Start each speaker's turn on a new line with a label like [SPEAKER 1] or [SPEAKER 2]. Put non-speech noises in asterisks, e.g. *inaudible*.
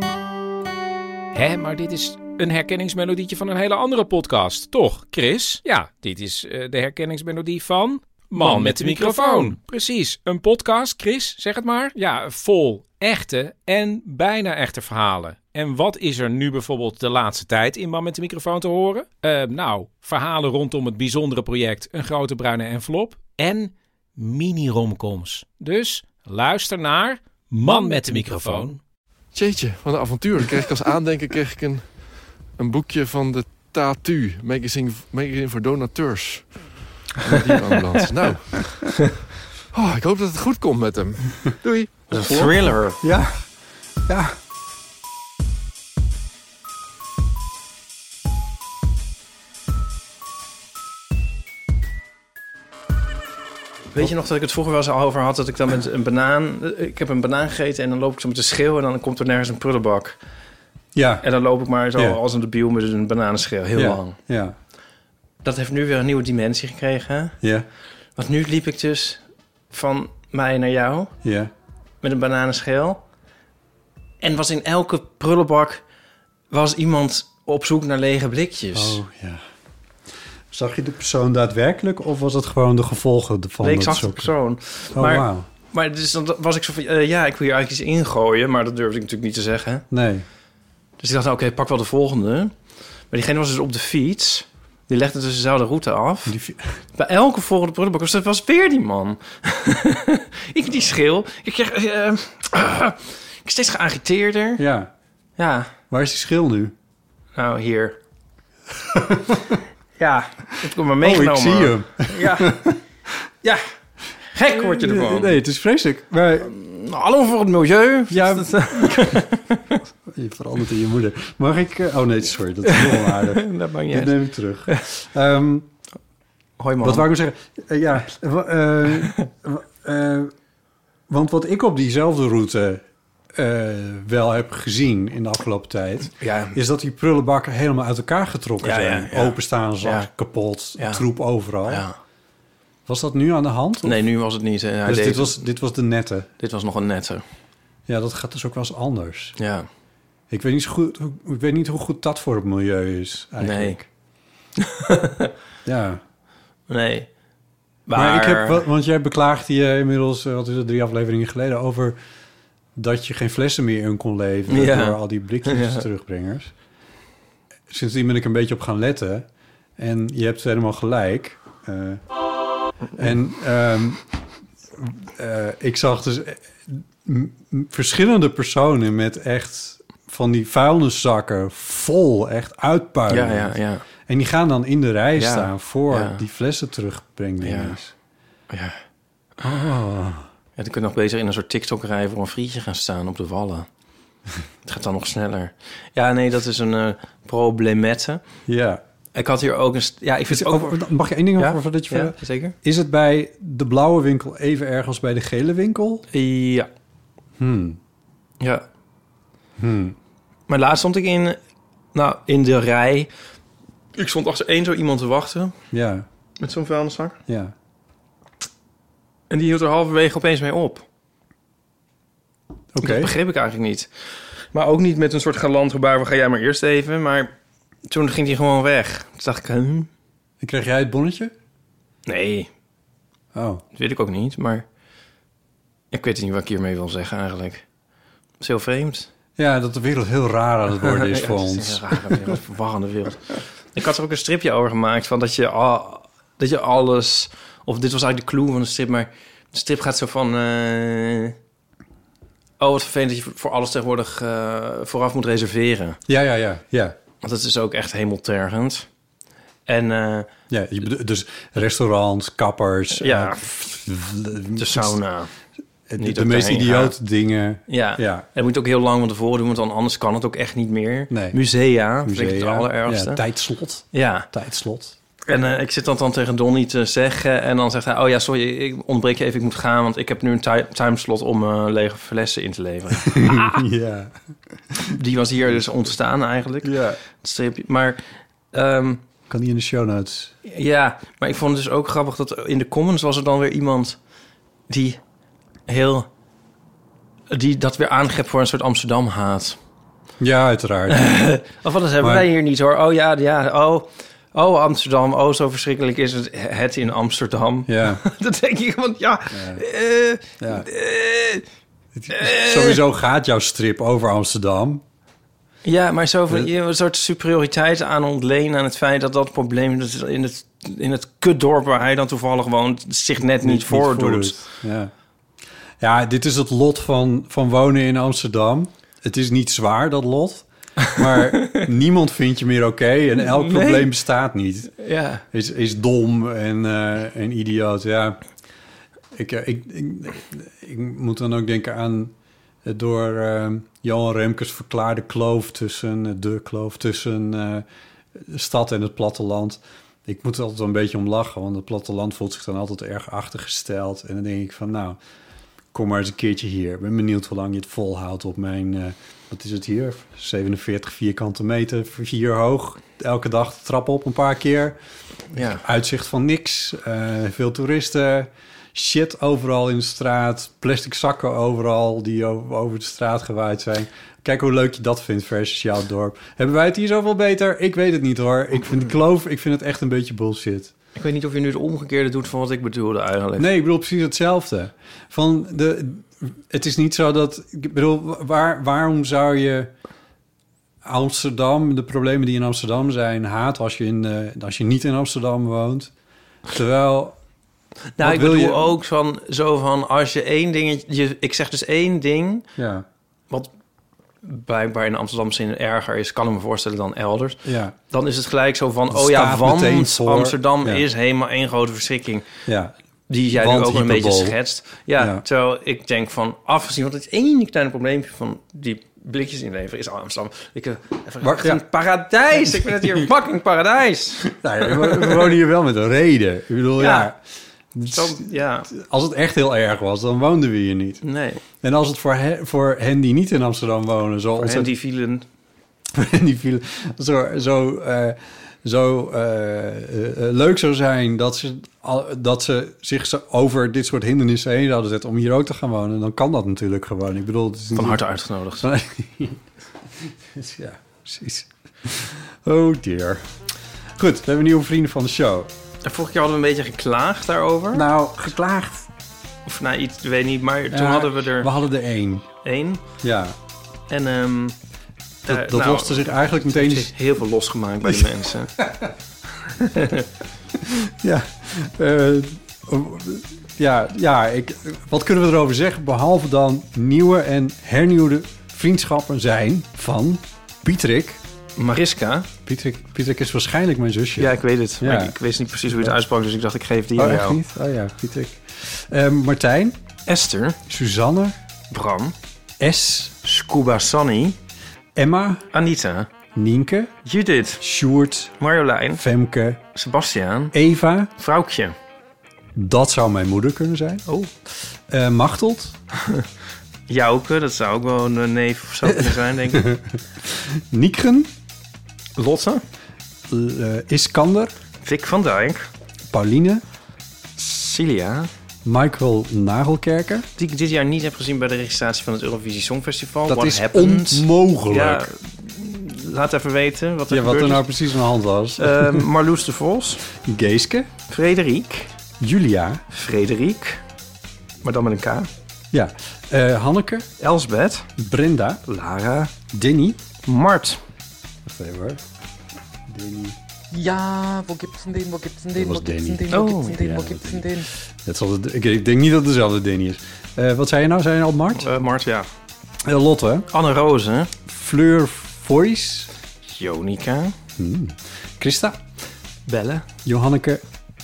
[SPEAKER 1] Hé, maar dit is een herkenningsmelodietje van een hele andere podcast, toch, Chris? Ja, dit is eh, de herkenningsmelodie van. Man met de microfoon. Precies, een podcast, Chris, zeg het maar. Ja, vol echte en bijna echte verhalen. En wat is er nu bijvoorbeeld de laatste tijd in Man met de microfoon te horen? Eh, nou, verhalen rondom het bijzondere project Een grote bruine envelop en mini-romcoms. Dus luister naar Man met de microfoon.
[SPEAKER 2] Jeetje, wat een avontuur. Dan kreeg ik als aandenken kreeg ik een, een boekje van de Tatu, magazine, magazine voor donateurs. Met die ambulance. Nou, oh, ik hoop dat het goed komt met hem. Doei.
[SPEAKER 3] Een thriller.
[SPEAKER 4] Ja, ja.
[SPEAKER 3] Weet je nog dat ik het vroeger wel eens al over had? Dat ik dan met een banaan... Ik heb een banaan gegeten en dan loop ik zo met te schreeuwen... en dan komt er nergens een prullenbak.
[SPEAKER 4] Ja.
[SPEAKER 3] En dan loop ik maar zo
[SPEAKER 4] Ja.
[SPEAKER 3] als een debiel met een bananenschil. Heel
[SPEAKER 4] ja.
[SPEAKER 3] lang.
[SPEAKER 4] Ja.
[SPEAKER 3] Dat heeft nu weer een nieuwe dimensie gekregen.
[SPEAKER 4] Ja.
[SPEAKER 3] Want nu liep ik dus van mij naar jou
[SPEAKER 4] Ja.
[SPEAKER 3] met een bananenschil. En was in elke prullenbak was iemand op zoek naar lege blikjes.
[SPEAKER 4] Oh, ja. Zag je de persoon daadwerkelijk of was het gewoon de gevolgen van
[SPEAKER 3] nee, ik zag
[SPEAKER 4] dat
[SPEAKER 3] de
[SPEAKER 4] zoeken?
[SPEAKER 3] persoon.
[SPEAKER 4] Oh,
[SPEAKER 3] maar-
[SPEAKER 4] wauw.
[SPEAKER 3] Maar dus dan was ik zo van, eh, ja, ik wil hier eigenlijk iets ingooien, maar dat durfde ik natuurlijk niet te zeggen.
[SPEAKER 4] Nee.
[SPEAKER 3] Dus ik dacht, nou, oké, pak wel de volgende. Maar diegene was dus op de fiets. Die legde dus dezelfde route af.
[SPEAKER 4] Die fi-
[SPEAKER 3] Bij elke volgende prullenbak was, dat was weer die man. *laughs* ik die schil. Ik kreeg... eh, *clears throat* ik werd steeds geagiteerder.
[SPEAKER 4] Ja.
[SPEAKER 3] Ja,
[SPEAKER 4] Waar is die schil nu? Oh,
[SPEAKER 3] nou, hier. *laughs* ja, ik heb hem maar meegenomen.
[SPEAKER 4] Oh, ik zie hem.
[SPEAKER 3] Ja. ja. Gek word je ervan. Oh,
[SPEAKER 4] Nee, het is vreselijk. Maar
[SPEAKER 3] Allemaal voor het milieu.
[SPEAKER 4] Ja, *laughs* je verandert in je moeder. Mag ik... eh, Oh nee, sorry, dat
[SPEAKER 3] *laughs*
[SPEAKER 4] is heel onaardig.
[SPEAKER 3] Dat maakt niet
[SPEAKER 4] Dit
[SPEAKER 3] uit.
[SPEAKER 4] neem ik terug. Ehm,
[SPEAKER 3] Hoi man.
[SPEAKER 4] wat wou ik nog zeggen? Eh, ja, wa- eh,
[SPEAKER 3] *laughs*
[SPEAKER 4] wa- eh, want wat ik op diezelfde route eh, wel heb gezien in de afgelopen tijd...
[SPEAKER 3] Ja.
[SPEAKER 4] is dat die prullenbakken helemaal uit elkaar getrokken
[SPEAKER 3] Ja,
[SPEAKER 4] zijn.
[SPEAKER 3] ja, ja.
[SPEAKER 4] Openstaan, zak,
[SPEAKER 3] Ja.
[SPEAKER 4] kapot,
[SPEAKER 3] Ja.
[SPEAKER 4] troep overal.
[SPEAKER 3] ja.
[SPEAKER 4] Was dat nu aan de hand? of-
[SPEAKER 3] Nee, nu was het niet. hè. Hij
[SPEAKER 4] dus
[SPEAKER 3] deed-
[SPEAKER 4] dit was, dit was de nette.
[SPEAKER 3] dit was nog een nette.
[SPEAKER 4] Ja, dat gaat dus ook wel eens anders.
[SPEAKER 3] Ja.
[SPEAKER 4] Ik weet niet, zo goed, hoe- ik weet niet hoe goed dat voor het milieu is eigenlijk. ja.
[SPEAKER 3] Nee.
[SPEAKER 4] Maar, ik heb, wel- want jij beklaagde je inmiddels, eh, wat is het, drie afleveringen geleden... over dat je geen flessen meer in kon leveren...
[SPEAKER 3] Ja.
[SPEAKER 4] door al die blikjes
[SPEAKER 3] Ja.
[SPEAKER 4] terugbrengers. Sindsdien ben ik een beetje op gaan letten. En je hebt helemaal gelijk. Eh, en ehm, eh, ik zag dus eh, m- m- verschillende personen met echt van die vuilniszakken vol, echt uitpuilen.
[SPEAKER 3] Ja, ja, ja.
[SPEAKER 4] En die gaan dan in de rij
[SPEAKER 3] Ja,
[SPEAKER 4] staan voor
[SPEAKER 3] ja.
[SPEAKER 4] die flessen terugbrengdinges.
[SPEAKER 3] ja.
[SPEAKER 4] Oh,
[SPEAKER 3] Ja, dan kun je nog beter in een soort TikTok-rij voor een frietje gaan staan op de wallen. *laughs* Het gaat dan nog sneller. Ja, nee, dat is een eh, problemette.
[SPEAKER 4] ja.
[SPEAKER 3] Ik had hier ook een... st- Ja, ik vind het ook...
[SPEAKER 4] Over- mag je één ding
[SPEAKER 3] Ja?
[SPEAKER 4] over dat je
[SPEAKER 3] Ja,
[SPEAKER 4] verder-
[SPEAKER 3] zeker?
[SPEAKER 4] Is het bij de blauwe winkel even erg als bij de gele winkel?
[SPEAKER 3] Ja.
[SPEAKER 4] Hmm.
[SPEAKER 3] Ja. Hmm. Maar laatst stond ik in... Nou, in de rij. Ik stond achter één zo iemand te wachten.
[SPEAKER 4] Ja,
[SPEAKER 3] Met zo'n vuilniszak.
[SPEAKER 4] ja.
[SPEAKER 3] En die hield er halverwege opeens mee op.
[SPEAKER 4] Oké.
[SPEAKER 3] Dat begreep ik eigenlijk niet. Maar ook niet met een soort galant gebaar van ga jij maar eerst even. Maar toen ging hij gewoon weg. Toen dacht ik, hm,
[SPEAKER 4] En kreeg jij het bonnetje?
[SPEAKER 3] nee,
[SPEAKER 4] Oh,
[SPEAKER 3] dat weet ik ook niet. Maar ik weet niet wat ik hiermee wil zeggen eigenlijk. Het is heel vreemd.
[SPEAKER 4] ja, dat de wereld heel raar
[SPEAKER 3] *laughs*
[SPEAKER 4] aan het worden is
[SPEAKER 3] Ja,
[SPEAKER 4] voor
[SPEAKER 3] het
[SPEAKER 4] ons.
[SPEAKER 3] een hele rare wereld, verwarrende wereld. *laughs* Ik had er ook een stripje over gemaakt van dat je, al, dat je alles... Of dit was eigenlijk de clue van de strip, maar de strip gaat zo van... eh, oh, wat vervelend dat je voor alles tegenwoordig eh, vooraf moet reserveren.
[SPEAKER 4] Ja, ja, ja, ja.
[SPEAKER 3] Want dat is ook echt hemeltergend. En eh,
[SPEAKER 4] ja je bedo- dus restaurants, kappers,
[SPEAKER 3] Ja,
[SPEAKER 4] eh,
[SPEAKER 3] de sauna.
[SPEAKER 4] eh, de,
[SPEAKER 3] Niet
[SPEAKER 4] de
[SPEAKER 3] ook
[SPEAKER 4] meest
[SPEAKER 3] daarheen
[SPEAKER 4] idioot dingen.
[SPEAKER 3] Ja.
[SPEAKER 4] Ja.
[SPEAKER 3] dat moet ook heel lang van tevoren doen, want dan anders kan het ook echt niet meer.
[SPEAKER 4] Nee.
[SPEAKER 3] Musea, vind ik het
[SPEAKER 4] Musea.
[SPEAKER 3] allerergste.
[SPEAKER 4] Ja,
[SPEAKER 3] Ja,
[SPEAKER 4] tijdslot. Tijdslot.
[SPEAKER 3] en eh, ik zit dat dan tegen Donnie te zeggen en dan zegt hij... oh ja, sorry, ik ontbreek je even, ik moet gaan... want ik heb nu een ti- timeslot om eh, lege flessen in te
[SPEAKER 4] *laughs*
[SPEAKER 3] leveren.
[SPEAKER 4] Ja.
[SPEAKER 3] Die was hier dus ontstaan eigenlijk,
[SPEAKER 4] ja.
[SPEAKER 3] het stripje. Maar... ehm,
[SPEAKER 4] Kan die in de show notes?
[SPEAKER 3] Ja, maar ik vond het dus ook grappig dat in de comments was er dan weer iemand die heel. die dat weer aangreep voor een soort Amsterdam-haat.
[SPEAKER 4] Ja, uiteraard.
[SPEAKER 3] Of wat dat hebben
[SPEAKER 4] Maar-
[SPEAKER 3] wij hier niet hoor. Oh ja, ja, oh. Oh, Amsterdam. Oh, zo verschrikkelijk is het, het in Amsterdam.
[SPEAKER 4] ja.
[SPEAKER 3] *laughs* Dat denk ik, want ja. eh,
[SPEAKER 4] ja.
[SPEAKER 3] eh,
[SPEAKER 4] Sowieso gaat jouw strip over Amsterdam.
[SPEAKER 3] ja, maar zo van, je hebt een soort superioriteit aan ontlenen aan het feit dat dat probleem dat in het, in het kutdorp waar hij dan toevallig woont zich net niet, voordoet.
[SPEAKER 4] Ja. ja, dit is het lot van, van wonen in Amsterdam. Het is niet zwaar, dat lot.
[SPEAKER 3] *laughs*
[SPEAKER 4] Maar niemand vindt je meer oké en elk
[SPEAKER 3] Nee.
[SPEAKER 4] probleem bestaat niet.
[SPEAKER 3] Ja.
[SPEAKER 4] Is, is dom en, eh, en idioot, ja. Ik, eh, ik, ik, ik moet dan ook denken aan het door eh, Johan Remkes verklaarde kloof tussen... eh, de kloof tussen eh, de stad en het platteland. Ik moet er altijd wel een beetje om lachen, want het platteland voelt zich dan altijd erg achtergesteld. En dan denk ik van, nou, kom maar eens een keertje hier. Ik ben benieuwd hoe lang je het volhoudt op mijn, eh, wat is het hier, 47 vierkante meter, vier hoog. Elke dag de trap op een paar keer.
[SPEAKER 3] Ja.
[SPEAKER 4] Uitzicht van niks, eh, veel toeristen, shit overal in de straat, plastic zakken overal die o- over de straat gewaaid zijn. Kijk hoe leuk je dat vindt versus jouw dorp. Hebben wij het hier zoveel beter? Ik weet het niet hoor. Ik vind de kloof, ik vind het echt een beetje bullshit.
[SPEAKER 3] Ik weet niet of je nu het omgekeerde doet van wat ik bedoelde eigenlijk.
[SPEAKER 4] Nee, ik bedoel precies hetzelfde. Van de, het is niet zo dat... Ik bedoel, waar, waarom zou je Amsterdam, de problemen die in Amsterdam zijn, haat als je, in, eh, als je niet in Amsterdam woont? Terwijl,
[SPEAKER 3] nou,
[SPEAKER 4] wat
[SPEAKER 3] ik
[SPEAKER 4] wil
[SPEAKER 3] bedoel
[SPEAKER 4] je-
[SPEAKER 3] ook van, zo van als je één dingetje... je- ik zeg dus één ding,
[SPEAKER 4] ja,
[SPEAKER 3] wat blijkbaar in Amsterdam zin erger is, kan ik me voorstellen dan elders.
[SPEAKER 4] ja,
[SPEAKER 3] Dan is het gelijk zo van,
[SPEAKER 4] Het
[SPEAKER 3] oh ja,
[SPEAKER 4] staat meteen
[SPEAKER 3] want
[SPEAKER 4] voor-
[SPEAKER 3] Amsterdam
[SPEAKER 4] Ja.
[SPEAKER 3] is helemaal één grote verschrikking.
[SPEAKER 4] ja.
[SPEAKER 3] Die jij
[SPEAKER 4] Want
[SPEAKER 3] nu ook een beetje
[SPEAKER 4] hyperbol.
[SPEAKER 3] schetst. Ja,
[SPEAKER 4] Ja.
[SPEAKER 3] terwijl ik denk van, afgezien van het ene kleine probleempje van die blikjes inleveren, is Amsterdam. Ik heb
[SPEAKER 4] Maar-
[SPEAKER 3] een
[SPEAKER 4] ja.
[SPEAKER 3] paradijs. Ik vind het hier
[SPEAKER 4] *laughs*
[SPEAKER 3] een fucking paradijs.
[SPEAKER 4] Nou ja, we, we wonen hier wel met een reden. Ik bedoel,
[SPEAKER 3] Ja.
[SPEAKER 4] ja.
[SPEAKER 3] Zo, ja,
[SPEAKER 4] Als het echt heel erg was, dan woonden we hier niet.
[SPEAKER 3] nee.
[SPEAKER 4] En als het voor, he- voor hen die niet in Amsterdam wonen... Zo
[SPEAKER 3] Voor hen
[SPEAKER 4] ontzettend
[SPEAKER 3] die vielen.
[SPEAKER 4] *laughs* En die vielen zo, zo, eh, zo eh, eh, eh, leuk zou zijn dat ze, al- dat ze zich zo over dit soort hindernissen heen zouden zetten om hier ook te gaan wonen. Dan kan dat natuurlijk gewoon. Ik bedoel, het is
[SPEAKER 3] Van
[SPEAKER 4] niet-
[SPEAKER 3] harte uitgenodigd.
[SPEAKER 4] *laughs* ja, precies. Oh dear. Goed, we hebben nieuwe vrienden van de show.
[SPEAKER 3] En vorige keer hadden we een beetje geklaagd daarover.
[SPEAKER 4] Nou, geklaagd.
[SPEAKER 3] Of nou, iets, weet niet. Maar toen
[SPEAKER 4] Ja,
[SPEAKER 3] hadden we
[SPEAKER 4] We
[SPEAKER 3] er
[SPEAKER 4] hadden er één.
[SPEAKER 3] één.
[SPEAKER 4] Ja,
[SPEAKER 3] En ehm
[SPEAKER 4] dat, dat loste zich eigenlijk
[SPEAKER 3] Er
[SPEAKER 4] meteen.
[SPEAKER 3] nou, is heel veel losgemaakt
[SPEAKER 4] *laughs*
[SPEAKER 3] bij de mensen.
[SPEAKER 4] Ja, eh, ja, ja ik, wat kunnen we erover zeggen? Behalve dan nieuwe en hernieuwde vriendschappen zijn van Pietrik.
[SPEAKER 3] Mariska.
[SPEAKER 4] Pietrik, Pietrik is waarschijnlijk mijn zusje.
[SPEAKER 3] Ja, ik weet het. Maar
[SPEAKER 4] Ja.
[SPEAKER 3] ik wist niet precies hoe je het uitsprak. Dus ik dacht, ik geef die
[SPEAKER 4] oh,
[SPEAKER 3] aan
[SPEAKER 4] echt
[SPEAKER 3] jou.
[SPEAKER 4] niet? Oh ja, Pietrik. Eh, Martijn,
[SPEAKER 3] Esther.
[SPEAKER 4] Suzanne,
[SPEAKER 3] Bram.
[SPEAKER 4] S,
[SPEAKER 3] Scuba Sunny.
[SPEAKER 4] Emma,
[SPEAKER 3] Anita.
[SPEAKER 4] Nienke,
[SPEAKER 3] Judith.
[SPEAKER 4] Sjoerd,
[SPEAKER 3] Marjolein.
[SPEAKER 4] Femke,
[SPEAKER 3] Sebastiaan.
[SPEAKER 4] Eva.
[SPEAKER 3] Vrouwtje.
[SPEAKER 4] Dat zou mijn moeder kunnen zijn.
[SPEAKER 3] Oh.
[SPEAKER 4] Eh Machtelt,
[SPEAKER 3] Jouke. Dat zou ook wel een eh, neef of zo kunnen zijn, denk
[SPEAKER 4] *laughs*
[SPEAKER 3] ik.
[SPEAKER 4] Nieken,
[SPEAKER 3] Lotte.
[SPEAKER 4] eh, Iskander,
[SPEAKER 3] Vic van Dijk.
[SPEAKER 4] Pauline,
[SPEAKER 3] Cilia.
[SPEAKER 4] Michael Nagelkerker.
[SPEAKER 3] die ik dit jaar niet heb gezien bij de registratie van het Eurovisie Songfestival.
[SPEAKER 4] Dat
[SPEAKER 3] What
[SPEAKER 4] is
[SPEAKER 3] happened?
[SPEAKER 4] onmogelijk.
[SPEAKER 3] Ja,
[SPEAKER 4] Ja,
[SPEAKER 3] laat even weten wat er
[SPEAKER 4] wat er
[SPEAKER 3] gebeurd
[SPEAKER 4] nou
[SPEAKER 3] is.
[SPEAKER 4] precies aan de hand was.
[SPEAKER 3] Eh, Marloes de Vos,
[SPEAKER 4] Geeske,
[SPEAKER 3] Frederik,
[SPEAKER 4] Julia,
[SPEAKER 3] Frederik, maar dan met een K.
[SPEAKER 4] ja, eh, Hanneke,
[SPEAKER 3] Elsbeth,
[SPEAKER 4] Brenda,
[SPEAKER 3] Lara,
[SPEAKER 4] Denny.
[SPEAKER 3] Mart.
[SPEAKER 4] Wacht even hoor. Denny.
[SPEAKER 5] Ja, wo gibt's denn den, wo gibt's denn den,
[SPEAKER 4] Dat
[SPEAKER 5] wo
[SPEAKER 4] was
[SPEAKER 5] gibt's denn
[SPEAKER 4] Danny.
[SPEAKER 5] den, wo
[SPEAKER 3] Oh,
[SPEAKER 5] gibt's denn den,
[SPEAKER 4] ja,
[SPEAKER 5] wo
[SPEAKER 4] dat
[SPEAKER 5] gibt's
[SPEAKER 4] denk
[SPEAKER 5] denn den?
[SPEAKER 4] Dat zal het, ik, ik denk niet dat het dezelfde Denny is. Eh, wat zei je nou? Zijn je al Mart?
[SPEAKER 3] Eh, Mart, ja.
[SPEAKER 4] Eh, Lotte.
[SPEAKER 3] Anne Roze,
[SPEAKER 4] Fleur Voice.
[SPEAKER 3] Jonica,
[SPEAKER 4] Christa.
[SPEAKER 3] Belle,
[SPEAKER 4] Johanneke.